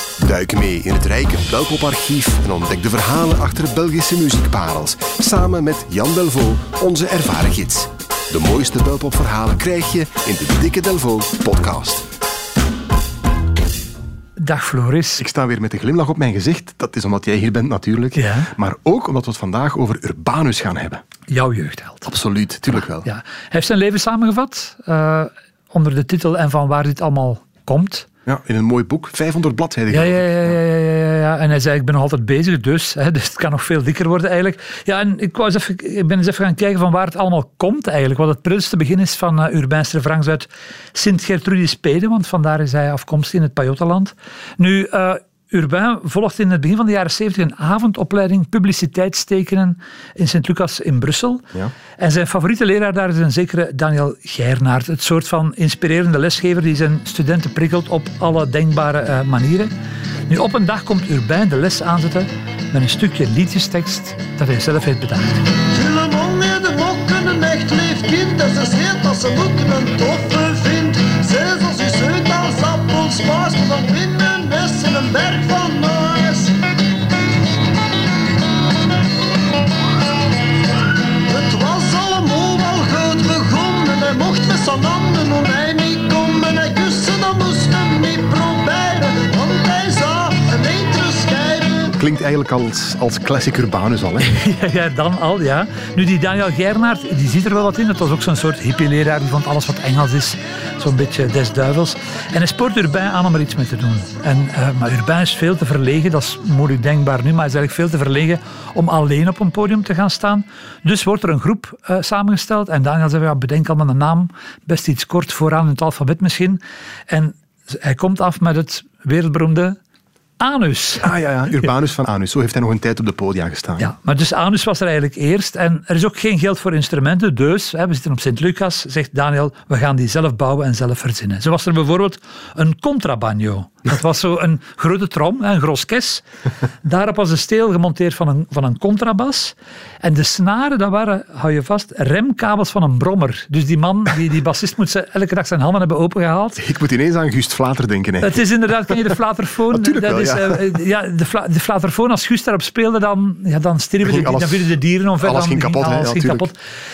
Duik mee in het rijke Belpoparchief en ontdek de verhalen achter Belgische muziekparels. Samen met Jan Delvo, onze ervaren gids. De mooiste Belpopverhalen krijg je in de Dikke Delvo podcast. Dag Floris. Ik sta weer met een glimlach op mijn gezicht. Dat is omdat jij hier bent natuurlijk. Ja. Maar ook omdat we het vandaag over Urbanus gaan hebben. Jouw jeugdheld. Absoluut, tuurlijk wel. Ja. Hij heeft zijn leven samengevat eh, onder de titel En van waar dit allemaal komt. Ja, in een mooi boek, 500 bladzijden. Ja, ja, ja, ja, ja, ja, ja. En hij zei, ik ben nog altijd bezig, dus, hè, dus het kan nog veel dikker worden eigenlijk. Ja, en ik, wou eens even, ik ben eens even gaan kijken van waar het allemaal komt eigenlijk. Wat het prilste begin is van uh, Urbain Strevrangs uit Sint-Gertrudis Pede, want vandaar is hij afkomstig in het Pajottenland. Nu, eh, Urbain volgt in het begin van de jaren 70 een avondopleiding publiciteitstekenen in Sint-Lucas in Brussel. Ja. En zijn favoriete leraar daar is een zekere Daniel Geirnaert. Het soort van inspirerende lesgever die zijn studenten prikkelt op alle denkbare eh, manieren. Nu, op een dag komt Urbain de les aanzetten met een stukje liedjestekst dat hij zelf heeft bedacht. De mokken, een echt lief kind. En ze dat ze mokken een toffe vindt. Zij als u zoet als appelspaas. Van binnen Klinkt eigenlijk als, als classic Urbanus al. Hè? Ja, dan al, ja. Nu, die Daniel Geirnaert, die ziet er wel wat in. Dat was ook zo'n soort hippie-leraar die vond alles wat Engels is. Zo'n beetje des duivels. En hij spoort Urbain aan om er iets mee te doen. En, eh, maar Urbain is veel te verlegen. Dat is moeilijk denkbaar nu, maar hij is eigenlijk veel te verlegen om alleen op een podium te gaan staan. Dus wordt er een groep eh, samengesteld. En Daniel zei, ja, bedenk allemaal een naam. Best iets kort vooraan in het alfabet misschien. En hij komt af met het wereldberoemde Anus. Ah ja, ja, Urbanus van Anus. Zo heeft hij nog een tijd op de podia gestaan. Ja, maar dus Anus was er eigenlijk eerst. En er is ook geen geld voor instrumenten. Dus, hè, we zitten op Sint-Lucas, zegt Daniel, we gaan die zelf bouwen en zelf verzinnen. Zo was er bijvoorbeeld een contrabanjo. Dat was zo een grote trom, een gros kes. Daarop was een steel gemonteerd van een, van een contrabas. En de snaren, dat waren, hou je vast, remkabels van een brommer. Dus die man, die, die bassist, moet ze elke dag zijn handen hebben opengehaald. Ik moet ineens aan Gust Vlater denken. Hè. Het is inderdaad, ken je de flaterfoon? Natuurlijk dat wel, is, ja. eh, ja, de, fla, de flaterfoon, als Guus daarop speelde, dan, ja, dan stierven de, dan de dieren omver. alles dan ging kapot? Alles ging kapot.